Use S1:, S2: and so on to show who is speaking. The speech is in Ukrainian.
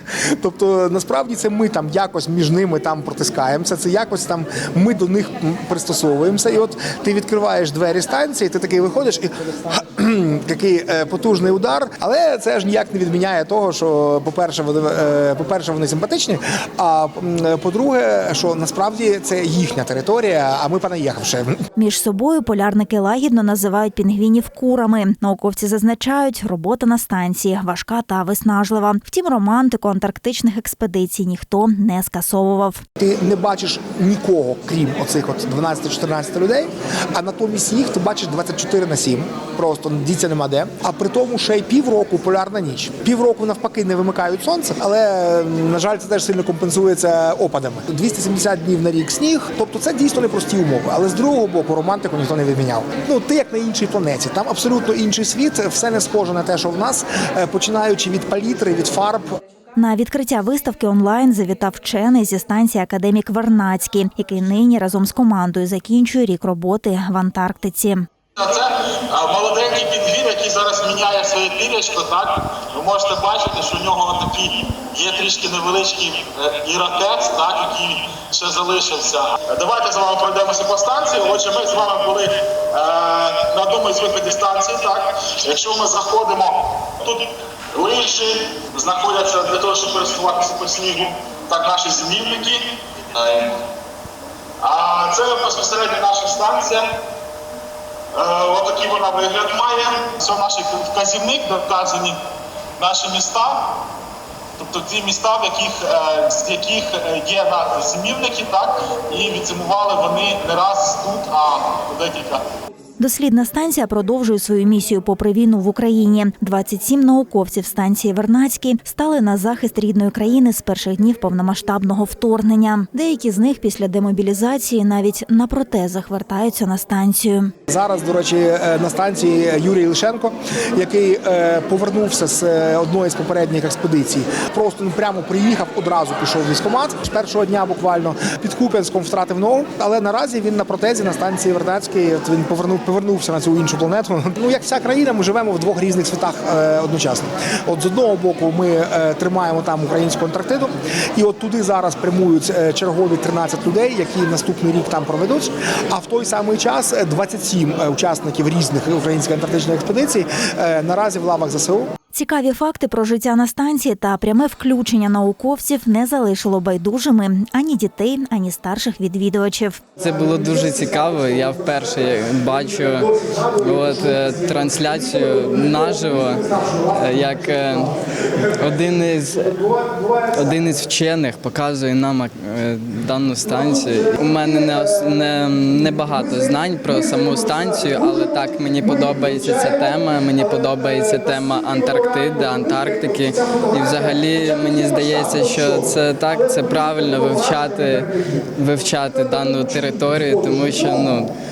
S1: Тобто насправді це ми там якось між ними там протискаємося. Це якось там ми до них пристосовуємося. І от ти відкриваєш двері станції, ти такий виходиш і такий е, потужний удар. Але це ж ніяк не відміняє того, що по-перше, вони е, по-перше, вони симпатичні. А по-друге, що насправді це їхня територія, а ми понаїхавши.
S2: Між собою полярники лагідно називають пінгвінів курами. Науковці зазначають, робота на станції важка та виснажлива. Втім, романтику антарктичних експедицій ніхто не скасовував.
S1: Ти не бачиш нікого, крім оцих от 12-14 людей, а натомість їх ти бачиш 24 на 7. Просто діться нема де. А при тому ще й півроку полярна ніч. Півроку навпаки не вимикають сонце, але на жаль, це теж сильно компенсується опадами. 270 днів на рік сніг. Тобто це дійсно непрості умови. Але з другого боку, романтику ніхто не відміняв. Ну ти як на іншій планеті. Там абсолютно інший світ, все не схоже на те, що в нас, е, починаючи від палітри, від фарб.
S2: На відкриття виставки онлайн завітав вчений зі станції Академік Вернацький, який нині разом з командою закінчує рік роботи в Антарктиці.
S3: Це молоденький пінгвін, який зараз міняє своє пірячко, так? Ви можете бачити, що у нього такий є трішки невеличкий е, ірокез, так, який ще залишився. Давайте з вами пройдемося по станції. Отже, ми з вами були е, на одному з виходів станції, так? Якщо ми заходимо, тут лижі знаходяться для того, щоб пересуватися по снігу, так, наші змінники. Е, А це безпосередньо наша станція. Е, Отакий вона вигляд має. Це наш вказівник, де вказані наші міста. Тобто ті міста, в яких, е, з яких е, є зимівники, так, і відзимували вони не раз тут, а декілька.
S2: Дослідна станція продовжує свою місію попри війну в Україні. 27 науковців станції Вернацький стали на захист рідної країни з перших днів повномасштабного вторгнення. Деякі з них після демобілізації навіть на протезах вертаються на станцію.
S1: Зараз, до речі, е, на станції Юрій Лишенко, який е, повернувся з е, одної з попередніх експедицій. Просто ну, прямо приїхав, одразу пішов в військкомат. З першого дня буквально під Куп'янськом втратив ногу. Але наразі він на протезі на станції Вернацькій. От Він повернув, повернувся на цю іншу планету. Ну як вся країна, ми живемо в двох різних світах е, одночасно. От з одного боку, ми е, тримаємо там українську Антарктиду, і от туди зараз прямують е, чергові 13 людей, які наступний рік там проведуть. А в той самий час е, 27 учасників різних українських антарктичних експедицій наразі в лавах ЗСУ.
S2: Цікаві факти про життя на станції та пряме включення науковців не залишило байдужими ані дітей, ані старших відвідувачів.
S4: Це було дуже цікаво. Я вперше бачу от, е, трансляцію наживо, е, як е, один із, один із вчених показує нам дану станцію. У мене не, не, не багато знань про саму станцію, але так мені подобається ця тема. Мені подобається тема Антарктиди, Антарктики. І взагалі мені здається, що це так, це правильно вивчати, вивчати дану територію, тому що ну